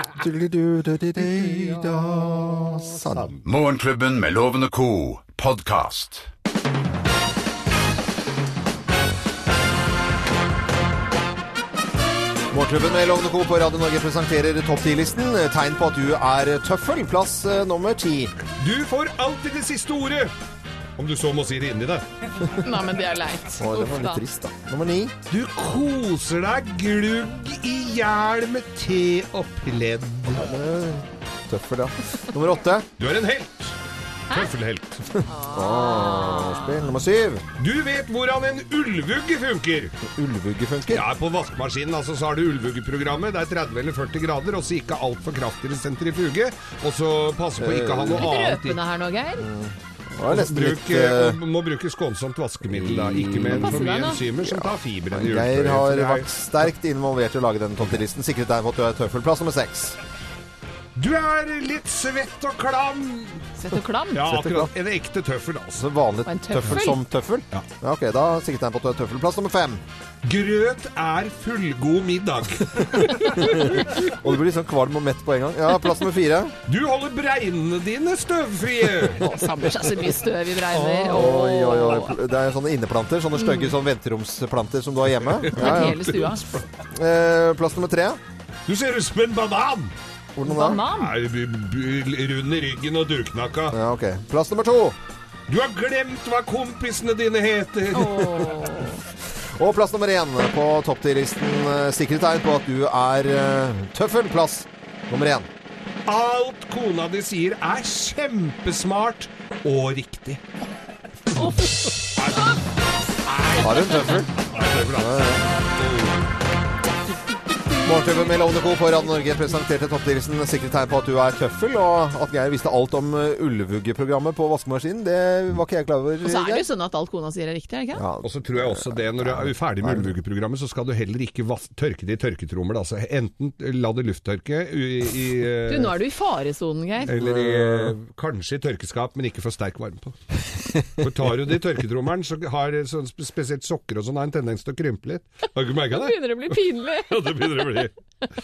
Sann. Morgenklubben med Loven og Co. podkast. Morgenklubben med Lovende Co. på Radio Norge presenterer topp 10-listen. Tegn på at du er tøffel. Plass eh, nummer ti. Du får alltid det siste ordet! Om du så må si det inni deg. Nei, men det er leit. Å, det Uff var da. litt trist, da. Nummer ni. Du koser deg glugg i hjel med te og pledd. Tøffel, ja. Nummer åtte. Du er en helt. Tøffelhelt. Spill nummer syv. Du vet hvordan en ulvugge funker. Ulvugge funker. Ja, På vaskemaskinen altså, så har du ulvuggeprogrammet. Det er 30 eller 40 grader, og så ikke altfor kraftig sentrifuge. Og så passe på å ikke ha noe Litt annet i. røpende her nå, Geir. Det var nesten Bruk, litt eh, eh, må bruke skånsomt vaskemiddel, da. ikke med Passe for deg, mye da. enzymer som tar fiberen Geir i ulvefløyet, så har det er- vært sterkt involvert i å lage denne topp 10-listen. Sikret deg på at du er tøffel. Plass nummer seks. Du er litt svett og klam! Svett og klam. Ja, Svett og akkurat. En ekte tøffel, altså. Så vanlig Og en tøffel. tøffel. som tøffel? Ja. ok, da sikret deg på at du er tøffel. Plass nummer fem. Grøt er fullgod middag. Og du blir litt sånn kvalm og mett på en gang. Ja, Plass nummer fire. Du holder bregnene dine støvfrie! Å, samler seg så mye støv i bregner. Oi, Åh, oi, oi. Det er sånne inneplanter. Sånne stygge sånn venteromsplanter som du har hjemme. Mm. det Ja, er ja. hele stua. Eh, Plass nummer tre. Du ser ut som en banan! Hvordan da? Banan? Er bu- bu- Rund i ryggen og durknakka. Ja, ok. Plass nummer to. Du har glemt hva kompisene dine heter! Og plass nummer én på topp 10-listen. eh, Sikre tegn på at du er eh, tøffel. Plass nummer én. Alt kona di sier er kjempesmart og riktig. Har hun tøffel? Morgenklubben med Lovende Co. på Radio Norge presenterte toppdrivelsen sikre tegn på at du er tøffel, og at Geir visste alt om eh, Ullvugge-programmet på vaskemaskinen. Det var ikke jeg klar over. Og så er det Geir. jo sånn at alt kona sier er riktig, er det ikke? Ja. Og så tror jeg også det, når du er ferdig med ullvugeprogrammet, så skal du heller ikke vas- tørke det i tørketrommel. Altså enten la det lufttørke i, i eh, Du, nå er du i faresonen, Geir. Eller i, eh, kanskje i tørkeskap, men ikke for sterk varme på. For tar du det i tørketrommelen, så har eh, sånn, spe- spesielt sokker og sånn har en tendens til å krympe litt. Har du ikke merka Nå det? begynner det å bli pinlig. Ja, det begynner å bli.